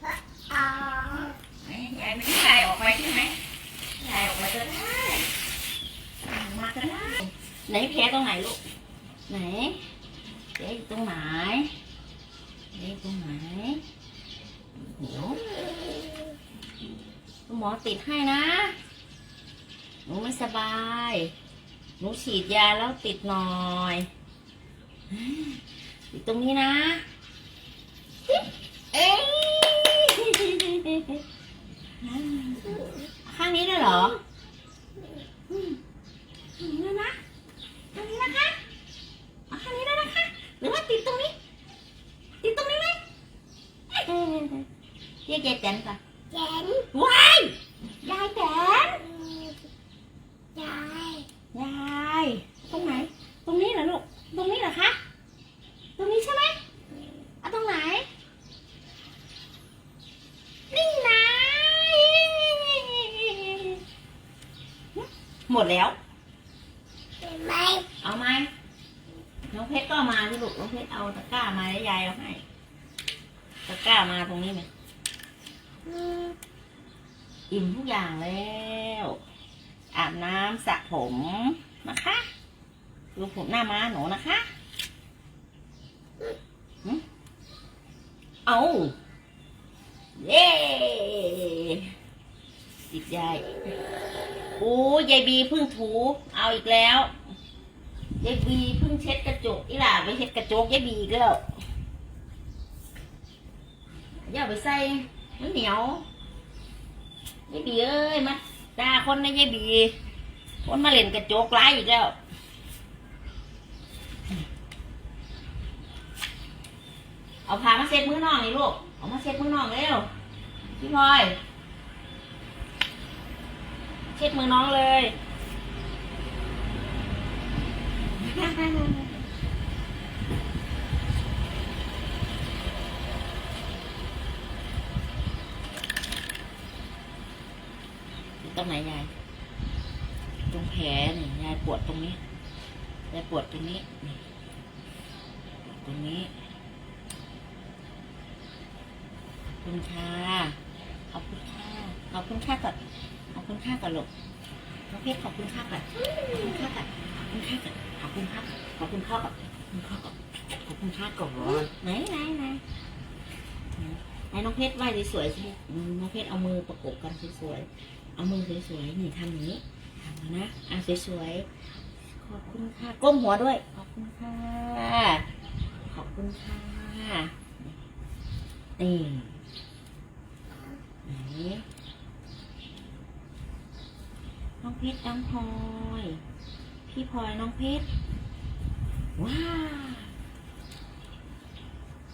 ไหนยายไม่ได้ยายออกไปใช่ไหมยายออกไปก็ได้มาก็ได้ไหนแผลตรงไหนลูก ไหนแผลอยู่ตรงไหนแผลอยู่ตรงไหนเดี๋ยวคุณหมอติดให้นะหนูไม่สบายห นูฉีดยาแล้วติดหน่อยติดตรงนี้นะ เอ้ข้างนี้ด้วยเหรอนี่นะตรงนี้นะคะอาข้างนี้ด้วยนะคะ หรือว่าติดตรงนี้ ติดตรงนี้ไหมเรียกยายแตนก่อนเจนว้ายแตน ยาย ยาย ตรงไหน ตรงนี้เหรอลูก ตรงนี้เหรอคะ ตรงนี้ใช่ไหมเอาตรงไหน นี่นะ หมดแล้วเป็นไหมเอาไหมน้องเพชรก็เอามาที่ลูกน้องเพชรเอาตะกร้ามาแล้วยายเอาให้ตะกร้ามาตรงนี้ไหมอืมอิ่มทุกอย่างแล้วอาบน้ำสระผมนะคะดูผมหน้าม้าหนูนะคะหึเอาเย้ติดยายโอ้ยายบีพิ่งถู เอาอีกแล้วยายบีพิ่งเช็ดกระจกอีหล่าไปเช็ดกระจกยายบีอีกแล้วอย่าไปใส่มันเหนียวยายบีเอ้ยมาด่าคนนะยายบี คนมาเล่นกระจกร้ายอีกแล้วเอาพามาเช็ดมือน้องนี่ลูก เอามาเช็ดมือน้องเร็วพี่พลอย เช็ดมือน้องเลย ตรงไหนยาย ตรงแผลนี่ยายปวดตรงนี้ยายปวดตรงนี้นี่ปวดตรงนี้ขอบคุณค่ะขอบคุณค่ะขอบคุณค่ะก่อน อบคุณค่ะก่อนลูกน้องเพชรขอบคุณค่ะก่อนขอบคุณค่ะก่อนขอบคุณค่ะก่อนขอบคุณค่ะขอบคุณค่ะก่อนขอบคุณค่ะก่อนขอบคุณค่ะก่อนไหนไหนไหนไหนน้องเพชรไหวสวยๆสิอืมน้องเพชรเอามือประกบกันสวยๆ เอามือสวยๆนี่ทำอย่างนี้ทำนะอะสวยๆ ขอบคุณค่ะ ก้มหัวด้วย ขอบคุณค่ะ ขอบคุณค่ะนี่น้อง เพชรน้องพลอยพี่พลอยน้องเพชรว้าว